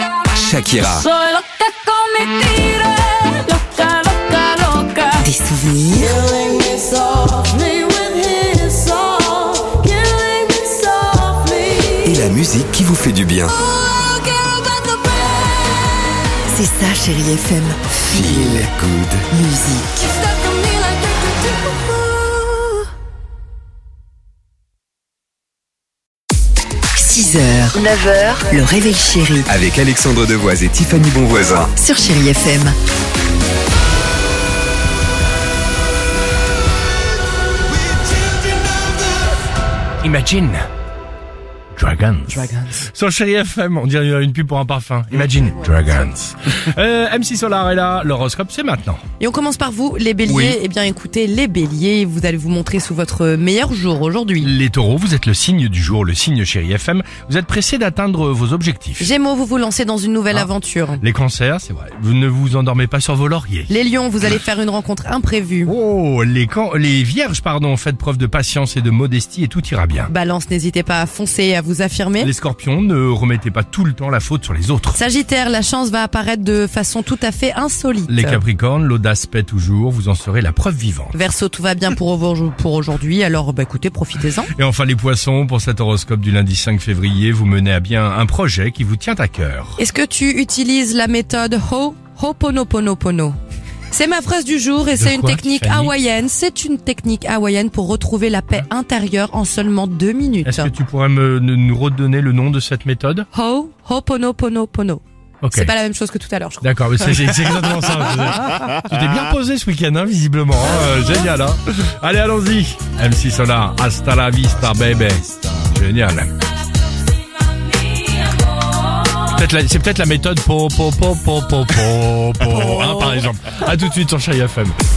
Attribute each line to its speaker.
Speaker 1: c'est
Speaker 2: Shakira,
Speaker 3: Soy loca con mi tira, loca, loca, loca.
Speaker 1: des souvenirs,
Speaker 3: Me with his song, killing me softly.
Speaker 2: et la musique qui vous fait du bien.
Speaker 3: Don't care about the pain.
Speaker 1: c'est ça Chérie FM,
Speaker 2: Feel good.
Speaker 1: musique.
Speaker 3: You're stuck on me like do, do, do, do.
Speaker 1: 6h, 9h, le réveil chéri
Speaker 2: Avec Alexandre Devoise et Tiffany Bonvoisin.
Speaker 1: sur Chérie FM.
Speaker 4: Imagine. Dragons.
Speaker 1: Dragons.
Speaker 4: Sur Chéri FM, on dirait une pub pour un parfum. Imagine. Dragons. Euh, MC Solar est là. L'horoscope, c'est maintenant.
Speaker 5: Et on commence par vous, les béliers.
Speaker 4: Oui.
Speaker 5: Eh bien, écoutez, les béliers, vous allez vous montrer sous votre meilleur jour aujourd'hui.
Speaker 4: Les taureaux, vous êtes le signe du jour, le signe Chéri FM. Vous êtes pressé d'atteindre vos objectifs.
Speaker 5: Gémeaux, vous vous lancez dans une nouvelle
Speaker 4: Ah.
Speaker 5: aventure.
Speaker 4: Les cancers, c'est vrai. Vous ne vous endormez pas sur vos lauriers.
Speaker 5: Les lions, vous allez faire une rencontre imprévue.
Speaker 4: Oh, les, can- les vierges, pardon, faites preuve de patience et de modestie et tout ira bien.
Speaker 5: Balance, n'hésitez pas à foncer et à vous affirmer.
Speaker 4: Les scorpions, ne remettez pas tout le temps la faute sur les autres.
Speaker 5: Sagittaire, la chance va apparaître de façon tout à fait insolite.
Speaker 4: Les capricornes, l'audace paie toujours, vous en serez la preuve vivante.
Speaker 5: Verseau, tout va bien pour au- pour aujourd'hui, alors bah, écoutez, profitez-en.
Speaker 4: Et enfin les poissons, pour cet horoscope du lundi 5 février, vous menez à bien un projet qui vous tient à cœur.
Speaker 5: Est-ce que tu utilises la méthode Ho Ho'oponoponopono C'est ma phrase du jour et c'est une
Speaker 4: quoi,
Speaker 5: technique
Speaker 4: Tiffany
Speaker 5: hawaïenne. C'est une technique hawaïenne pour retrouver la paix intérieure en seulement deux minutes.
Speaker 4: Est-ce que tu pourrais me, ne- nous redonner le nom de cette méthode
Speaker 5: Ho Ho'oponoponopono.
Speaker 4: Ok.
Speaker 5: C'est pas la même chose que tout à l'heure, je crois.
Speaker 4: D'accord, mais c'est c'est- c'est exactement ça. Tu t'es bien posé ce week-end, hein, visiblement. hein, euh, génial, hein. Allez, allons-y. MC Solar, hasta la vista, baby. Génial. Peut-être la- C'est peut-être la méthode po po po po po po po, hein, par exemple. À tout de suite sur Chérie FM.